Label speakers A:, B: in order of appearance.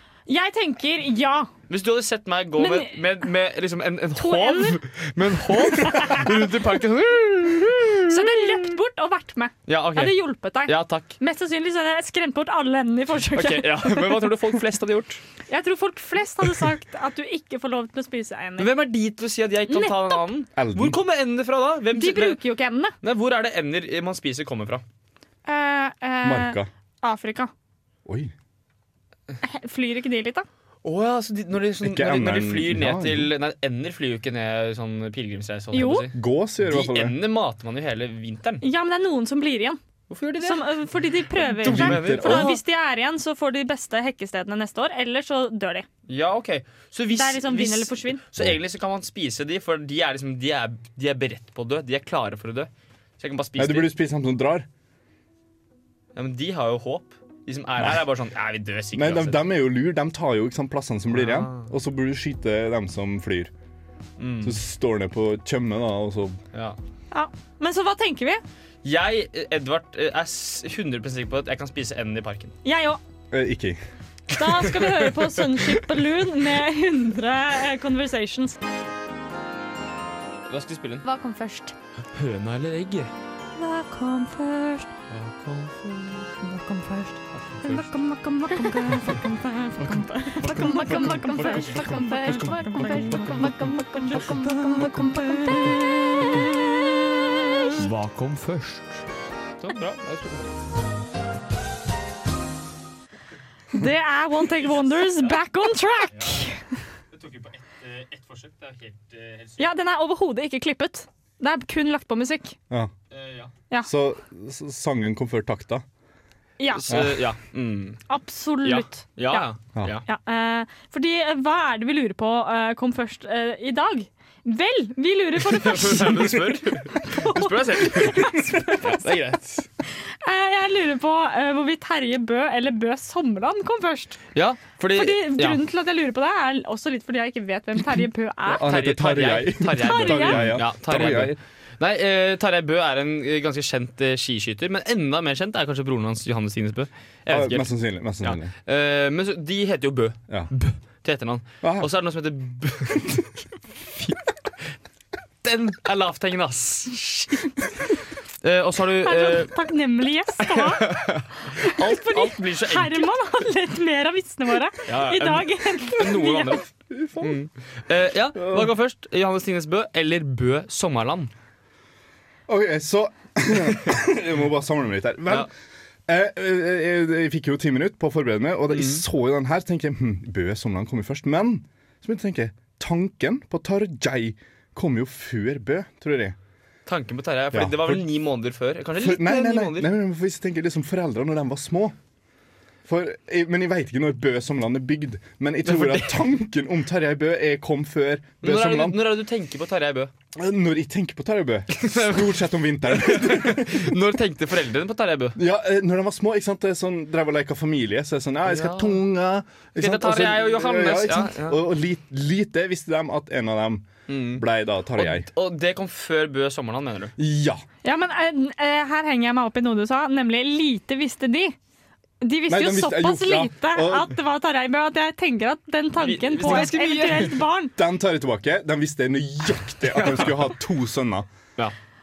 A: Jeg tenker ja.
B: Hvis du hadde sett meg gå
A: Men-
B: med, med, med liksom en, en
A: To
B: håv
A: ender.
B: Med en håv rundt i parken sånn,
A: Så hadde jeg løpt bort og vært med.
B: Ja,
A: Jeg hadde
B: OK.
A: hjulpet deg.
B: Ja, takk.
A: Mest sannsynlig så hadde jeg skremt bort alle endene i forsøket.
B: Ok, ja. Men hva tror du folk flest hadde gjort?
A: Jeg tror folk flest hadde sagt at du ikke får lov til å spise
B: Men
A: ender.
B: Hvem er de til å si at jeg ikke kan ta en annen?
C: Elden.
B: Hvor kommer endene fra da? Hvem,
A: De bruker jo ikke endene.
B: Nei, hvor er det ender man spiser, kommer fra?
A: Eh, eh,
C: Marka.
A: Afrika.
C: Oi.
A: Flyr ikke de litt, da?
B: Å ja, så de, når, de, sånn,
C: Ikke
B: når, de, når de
C: enderen-
B: flyr ned
C: ja,
B: til Nei, ender flyr jo ikke ned sånn pilegrimsreise. holdt jeg
A: Jo.
B: på å si.
C: Gås gjør i hvert fall
B: De
C: det.
B: endene mater man jo hele vinteren.
A: Ja, men det er noen som blir igjen.
B: Hvorfor gjør de det?
A: Som, eh, fordi de prøver
B: Dumme
A: seg.
B: ender.
A: For da,
B: Å,
A: hvis de er igjen, så får de beste hekkestedene neste år. Eller så dør de.
B: Ja, ok. Så hvis,
A: Det er liksom
B: hvis-
A: vinn eller forsvinn.
B: Så egentlig så kan man spise de, for de er, liksom, de er, de er beredt på å dø. De er klare for å dø. Så jeg kan bare
C: Nei,
B: spise
C: du
B: de.
C: burde spise dem som drar.
B: Ja, men de har jo håp. De som er her, er bare sånn Nei, vi dør sikkert.
C: Nei, de,
B: uansett."
C: de er jo lur. De tar jo ikke sant, plassene som blir igjen,
B: Ah.
C: og så burde du skyte dem som flyr.
B: Mm.
C: Så står han ned på tjømme, da, og så
B: ja.
A: Ja. Men så hva tenker vi?
B: Jeg, Edvard, eh, er s- 100 sikker på at jeg kan spise enden i parken.
A: Jeg òg.
C: eh, Ikke.
A: Da skal vi høre på Sunship Balloon med 100 eh, conversations.
B: Da skal vi spille den.
D: Hva kom først?
B: Høna eller egget?
A: Hva kom først? Hva kom først? Hva kom, hva kom, hva kom, hva kom først? Hva kom først? Hva kom, hva kom, hva kom først? Hva kom først? Hva kom først? Hva kom, hva kom, hva kom, hva kom, hva kom, hva kom først?
E: Hva kom først?
B: Så, bra. Da skal vi spille den.
A: Det er One Take Wonders back on track!
B: Det tok jo på ett, eh, ett forsøk. Det er helt, eh, helt sykt.
A: Ja, den er overhodet ikke klippet. Det er kun lagt på musikk.
C: Ja.
B: Eh, ja.
C: Så, så sangen kom før takta.
A: Ja,
B: Så, ja. Mm.
A: absolutt.
B: Ja, ja.
C: Ja.
B: ja.
A: Ja, eh, fordi eh, hva er det vi lurer på eh, kom først eh, i dag? Vel, vi lurer for det første
B: Hvem er det du spør? Du spør deg selv. Ja, det er greit.
A: Eh, Jeg lurer på eh, hvorvidt Terje Bø eller Bø Sommerland kom først.
B: Ja, fordi,
A: Fordi
B: ja.
A: Grunnen til at jeg lurer på det, er også litt fordi jeg ikke vet hvem Terje Bø er.
C: Han heter Tarjei.
B: Tarjei Bø.
C: Tarjei, ja.
B: Ja, Tarjei Bø. Nei, eh, Tarjei Bø er en eh, ganske kjent eh, skiskytter, men enda mer kjent er kanskje broren hans, Johannes Tines Bø.
C: Ja,
B: Jeg vet ikke helt.
C: mest sannsynlig. Mest
B: Ja.
C: sannsynlig.
B: Eh, men så, de heter jo Bø
C: Ja.
B: til etternavn.
C: Ah,
B: Og så er det noe som heter Bø... Fy. Den er lavthengende, ass! Shit. Eh, og så har du
A: Det er
B: eh,
A: så Takknemlig gjest å ha.
B: alt, alt blir så enkelt.
A: Herman har lett mer av vitsene våre
B: Ja,
A: i
B: en-
A: dag enn
B: Noen andre. Mm. Eh, ja, hva går først? Johannes Tines Bø eller Bø Sommerland?
C: OK, så Jeg må bare samle meg litt her. Vel,
B: Ja.
C: eh, eh, jeg, jeg fikk jo ti minutter på å forberede meg, og da
B: Mm.
C: jeg så jo den her, tenkte jeg hm, Bø Somland kommer først. Men så begynte jeg å tenke Tanken på Tarjei kom jo før Bø, tror jeg.
B: Tanken på Terje, fordi
C: Ja,
B: det var vel
C: for-
B: ni måneder før. Kanskje
C: For,
B: litt
C: nei,
B: mer
C: nei,
B: enn ni
C: nei, nei,
B: måneder.
C: men hvis jeg tenker liksom foreldra når de var små for, jeg, men Jeg veit ikke når Bø Somland er bygd, men jeg
B: Nei, for
C: tror at tanken om Tarjei Bø er, kom før Bø
B: Når er, det,
C: Somland.
B: når er det du tenker på Tarjei Bø?
C: Når jeg tenker på Tarjei Bø, stort sett om vinteren
B: Når tenkte foreldrene på Tarjei Bø?
C: Ja, eh, når de var små, ikke sant? Det er sånn, drev og leka familie, så er det sånn Ja, jeg skal
B: Ja.
C: ha tunga. ikke
B: Skal
C: sant?
B: hete
C: så-
B: Tarjei og Johannes,
C: Ja, ikke sant?
B: ja, ja. Mm.
C: Og, og lit, lite visste de at en av dem blei da Tarjei.
B: Og, og det kom før Bø Sommerland, mener du?
C: Ja.
A: Ja, men eh, eh, her henger jeg meg opp i noe du sa, nemlig lite visste de. De visste
C: Nei,
A: jo
C: de visste-
A: såpass
C: jo, ja,
A: lite
C: og-
A: at det var Tarjei Bø, at jeg tenker at den
B: Vi-
A: tanken på
B: vi-
A: et eventuelt barn
C: Den tar jeg tilbake. De visste nøyaktig at de skulle ha to sønner.